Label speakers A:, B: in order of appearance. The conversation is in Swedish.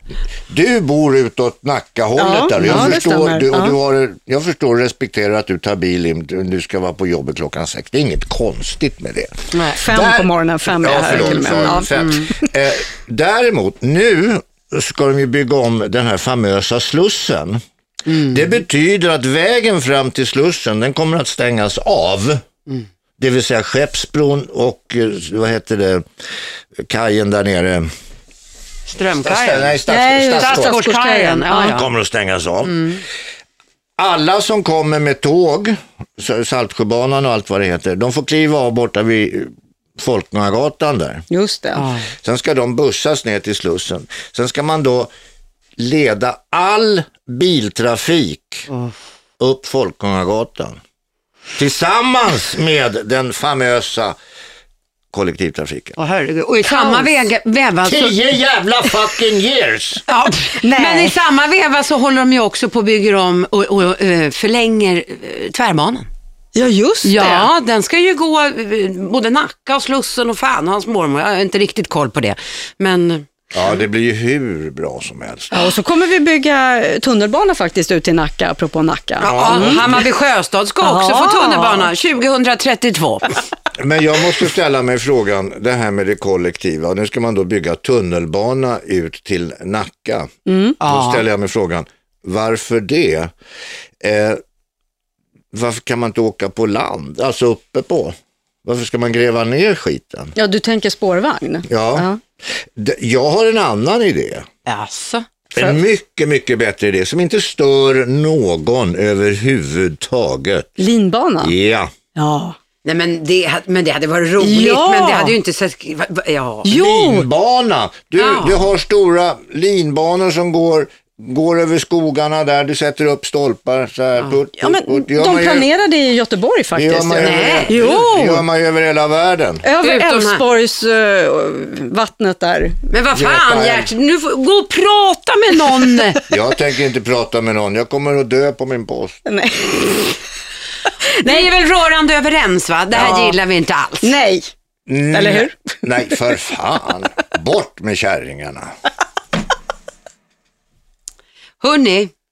A: Du bor utåt Nackahållet
B: Ja,
A: där. Jag,
B: ja,
A: förstår, du, och
B: Ja.
A: du har, jag förstår och respekterar att du tar bil in, du ska vara på jobbet klockan sex. Det är inget konstigt med det.
C: Nej.
B: Fem
A: Där-
B: på morgonen, fem är jag
A: ja,
B: här till och med.
A: fem. Eh, däremot, nu ska de ju bygga om den här famösa Slussen. Det betyder att vägen fram till Slussen, den kommer att stängas av. Det vill säga Skeppsbron och, eh, vad heter det, kajen där nere.
C: Strömkajen.
A: Nej.
C: Stadsgårdskajen. Ja, ja.
A: kommer att stängas av. Alla som kommer med tåg, Saltsjöbanan och allt vad det heter, de får kliva av borta vid Folkungagatan där.
B: Just det.
A: Sen ska de bussas ner till Slussen. Sen ska man då leda all biltrafik upp Folkungagatan. Tillsammans med den famösa kollektivtrafiken.
C: Åh, herregud. Och i samma väg, veva så...
A: Tio jävla fucking years!
C: Ja,
B: Nej.
C: men i samma veva så håller de ju också på och bygger om och, och eh, förlänger eh, tvärbanan.
B: Ja, just
C: Ja, den ska ju gå eh, både Nacka och Slussen och fan och hans mormor. Jag har inte riktigt koll på det. Men
A: Ja, det blir ju hur bra som helst.
B: Ja, och så kommer vi bygga tunnelbana faktiskt ut till Nacka, apropå Nacka.
C: ja, Hammarby Sjöstad ska också
B: Ja.
C: få tunnelbana 2032.
A: Men jag måste ställa mig frågan, det här med det kollektiva. Nu ska man då bygga tunnelbana ut till Nacka. Då ställer jag mig frågan, varför det? Eh, varför kan man inte åka på land, alltså uppe på? Varför ska man gräva ner skiten?
B: Ja, du tänker spårvagn?
A: Ja. D- Jag har en annan idé.
C: Alltså.
A: En mycket, mycket bättre idé som inte stör någon överhuvudtaget.
B: Linbana?
A: Ja.
B: Ja.
C: Nej men det, hade- men det hade varit roligt,
B: Ja.
C: men det hade ju inte sett... Ja.
B: Jo!
A: Linbana. Du,
C: Ja.
A: du har stora linbanor som går går över skogarna där, du sätter upp stolpar så här. Putt,
B: Ja, men
A: putt, putt. Det gör
B: de planerar det i Göteborg
A: det
B: faktiskt.
A: gör man ju
C: Nej.
A: över,
B: Jo.
A: det gör man ju över hela världen.
B: Över. Älvsborgs eh, vattnet där.
C: Men vad fan. Gert, nu får, gå och prata med någon.
A: Jag tänker inte prata med någon, jag kommer att dö på min post.
B: Nej.
C: Ni är väl rörande överens va? Det här
B: Ja.
C: gillar vi inte alls.
B: Nej. Eller hur?
A: Nej, för fan. Bort med kärringarna.
C: Hörni,